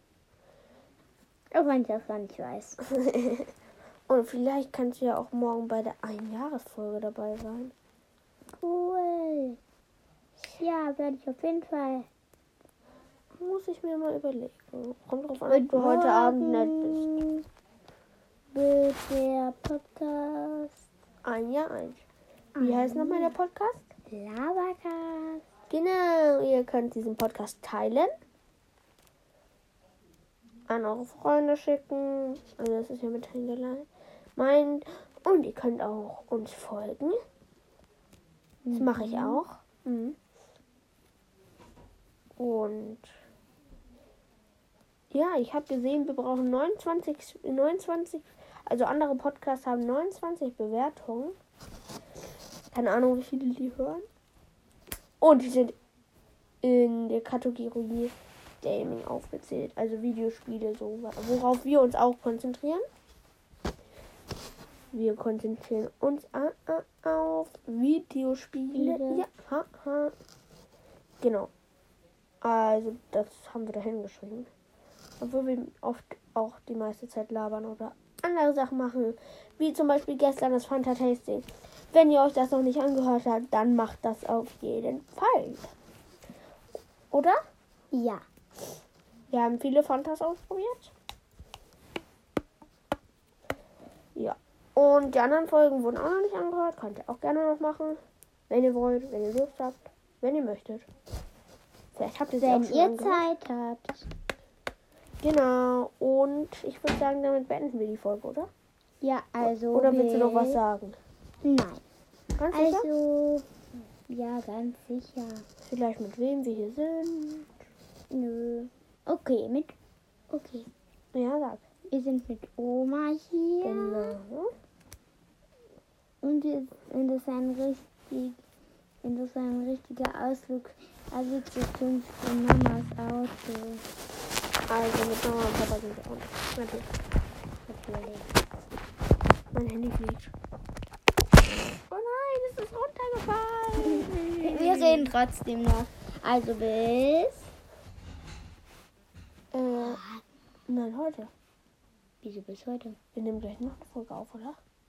Oh, Auch wenn ich das gar nicht weiß. Und vielleicht kannst du ja auch morgen bei der Einjahresfolge dabei sein. Cool. Ja, werde ich auf jeden Fall. Muss ich mir mal überlegen. Kommt drauf an, ob du heute Abend nett bist. Morgen Wird der Podcast Ein Jahr alt. Wie heißt nochmal der Podcast? Labercast. Genau, ihr könnt diesen Podcast teilen. An eure Freunde schicken. Also das ist ja mit Händelein. Mein. Und ihr könnt auch uns folgen. Das mache ich auch. Mhm. Und ja, ich habe gesehen, wir brauchen 29, 29, also andere Podcasts haben 29 Bewertungen. Keine Ahnung, wie viele die hören. Und die sind in der Kategorie Gaming aufgezählt, also Videospiele, so worauf wir uns auch konzentrieren. Wir konzentrieren uns a- a- auf Videospiele. Spiele. Ja, ha, ha. Genau. Also, das haben wir da hingeschrieben. Obwohl wir oft auch die meiste Zeit labern oder andere Sachen machen. Wie zum Beispiel gestern das Fanta Tasting. Wenn ihr euch das noch nicht angehört habt, dann macht das auf jeden Fall. Oder? Ja. Wir haben viele Fantas ausprobiert. Ja. Und die anderen Folgen wurden auch noch nicht angehört. Könnt ihr auch gerne noch machen. Wenn ihr wollt, wenn ihr Lust habt, wenn ihr möchtet. Vielleicht habt ihr sie auch Wenn schon ihr angehört. Zeit habt. Genau. Und ich würde sagen, damit beenden wir die Folge, oder? Ja, also. Oder willst du noch was Bill? sagen? Nein. Ganz sicher? Also. Ja, ganz sicher. Vielleicht mit wem wir hier sind. Nö. Okay, mit. Okay. Ja, sag. Wir sind mit Oma hier. Genau. Und, wir, und das ist ein richtig. Und das ist ein richtiger Ausflug. Also zu fünf in Mamas Auto. Also mit Mama und Papa sind wir auch noch. Natürlich. Natürlich. Mein Handy fliegt. Oh nein, es ist runtergefallen. Wir reden trotzdem noch. Also bis. Äh, nein, heute. Wieso bis heute? Wir nehmen gleich noch eine Folge auf, oder?